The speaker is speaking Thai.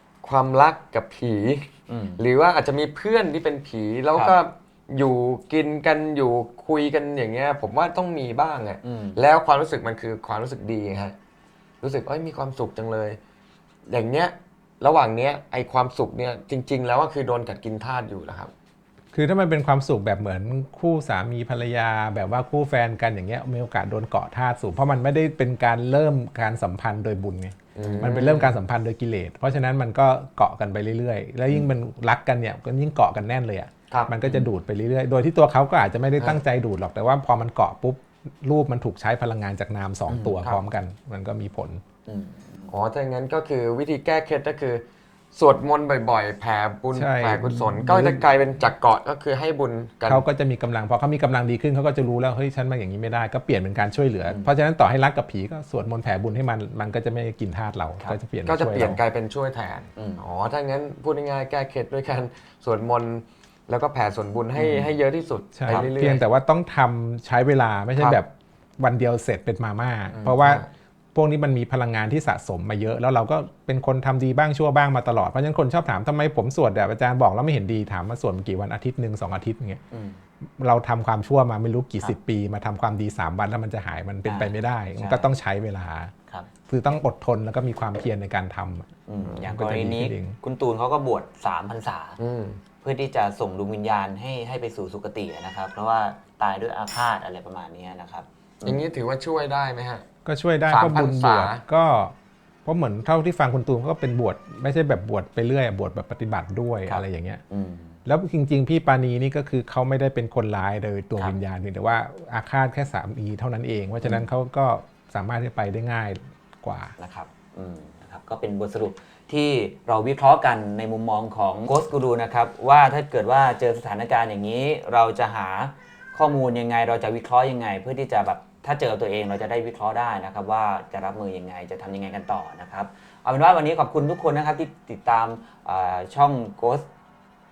ความรักกับผี อืม หรือว่าอาจจะมีเพื่อนที่เป็นผีแล้วก็อยู่กินกันอยู่คุยกันอย่างเงี้ย ผมว่าต้องมีบ้างอะอืม แล้วความรู้สึกมันคือความรู้สึกดีฮะรู้สึกเอ้ยมีความสุขจังเลย อย่างเนี้ยระหว่างเนี้ยไอความสุขเนี่ยจริง ๆ แล้วก็คือโดนกัดกินธาตุอยู่นะครับ คือถ้ามันเป็นความสุขแบบเหมือนคู่สามีภรรยา แบบว่าคู่แฟนกันอย่างเงี้ยมีโอกาสโดนเกาะธาตุสูงเพราะมันไม่ได้เป็นการเริ่มการสัมพันธ์โดยบุญไงอื มมันเป็นเริ่มการสัมพันธ์โดยกิเลส เพราะฉะนั้นมันก็เกาะกันไปเรื่อยๆ แล้วยิ่งมันรักกันเนี่ยก็ยิ่งเกาะกันแน่นเลยอะครับมันก็จะดูดไปเรื่อยๆ โดยที่ตัวเขาก็อาจจะไม่ได้ตั้งใจดูดหรอกแต่ว่าพอมันเกาะปุ๊บรูปมันถูกใช้พลังงานจากนามสองตัวครับพร้อมกัน มันก็มีผลอืมอ๋อถ้าอย่างนั้นก็คือวิธีแก้เคล็ดก็คือ สวดมนต์บ่อยๆ แผ่บุญใช่ แผ่กุศลก็จะกลายเป็นจากเกาะก็คือให้บุญกัน เขาก็จะมีกำลังพอเขามีกำลังดีขึ้นเขาก็จะรู้แล้วเฮ้ยฉันมาอย่างนี้ไม่ได้ก็เปลี่ยนเป็นการช่วยเหลือเพราะฉะนั้นต่อให้รักกับผีก็สวดมนต์แผ่บุญให้มันมันก็จะไม่กินธาตุเราครับก็จะเปลี่ยนก็จะช่วเปลี่ยนรกลายเป็นช่วยแทน อืม อ๋อ ถ้างั้นพูดง่ายๆ แก้เคล็ดด้วยการสวดมนต์แล้วก็แผ่ส่วนบุญให้ให้เยอะที่สุดใช่ไปเรื่อยๆ เพียงแต่ว่าต้องทำใช้เวลาไม่ใช่ครับแบบวันเดียวเสร็จเป็นมาม่า เพราะว่าใช่ พวกนี้มันมีพลังงานที่สะสมมาเยอะ แล้วเราก็เป็นคนทำดีบ้างชั่วบ้างมาตลอด เพราะฉะนั้นคนชอบถามทำไมผมสวดแบบอาจารย์บอกแล้วไม่เห็นดีถามมาสวดมากี่วันอาทิตย์หนึ่งสองอาทิตย์อย่างเงี้ยอืมเราทำความชั่วมาไม่รู้กี่ครับสิบปี มาทำความดี 3 วันแล้วมันจะหายมันเป็นอ่าไปไม่ได้ใช่มันก็ต้องใช้เวลาครับคือต้องอดทนแล้วก็มีความเพียรในการทำอะอืมอย่างกก็รจะดีณีนี้ขึ้นเองคุณตูนเขาก็บวชสามพรรษาอืมเพื่อที่จะส่งดวงวิญญาณให้ให้ไปสู่สุคตินะครับ เพราะว่าตายด้วยอาฆาตอะไรประมาณนี้นะครับ อย่างนี้ถือว่าช่วยได้ไหมฮะ ก็ช่วยได้สามก็บุญพรรบษาวชก็เพราะเหมือนเท่าที่ฟังคุณตูนก็เป็นบวชไม่ใช่แบบบวชไปเรื่อยอะบวชแบบปฏิบัติด้วยครับอะไรอย่างเงี้ยอืมแล้วจริง ๆ พี่ปานีนี่ก็คือเขาไม่ได้เป็นคนร้ายโดยตัวครับวิญญาณเพียงแต่ว่าอาฆาตแค่สามอีเท่านั้นเอง เพราะฉะนั้นเขาก็สามารถที่จะไปได้ง่ายกว่านะครับอืมนะครับ ก็เป็นบทสรุปที่เราวิเคราะห์กันในมุมมองของโกสกูรูนะครับ ว่าถ้าเกิดว่าเจอสถานการณ์อย่างนี้ เราจะหาข้อมูลยังไง เราจะวิเคราะห์ยังไง เพื่อที่จะแบบ ถ้าเจอตัวเองเราจะได้วิเคราะห์ได้นะครับ ว่าจะรับมือยังไงจะทำยังไงกันต่อนะครับ เอาเป็นว่าวันนี้ขอบคุณทุกคนนะครับที่ติดตามเอ่อช่อง Ghost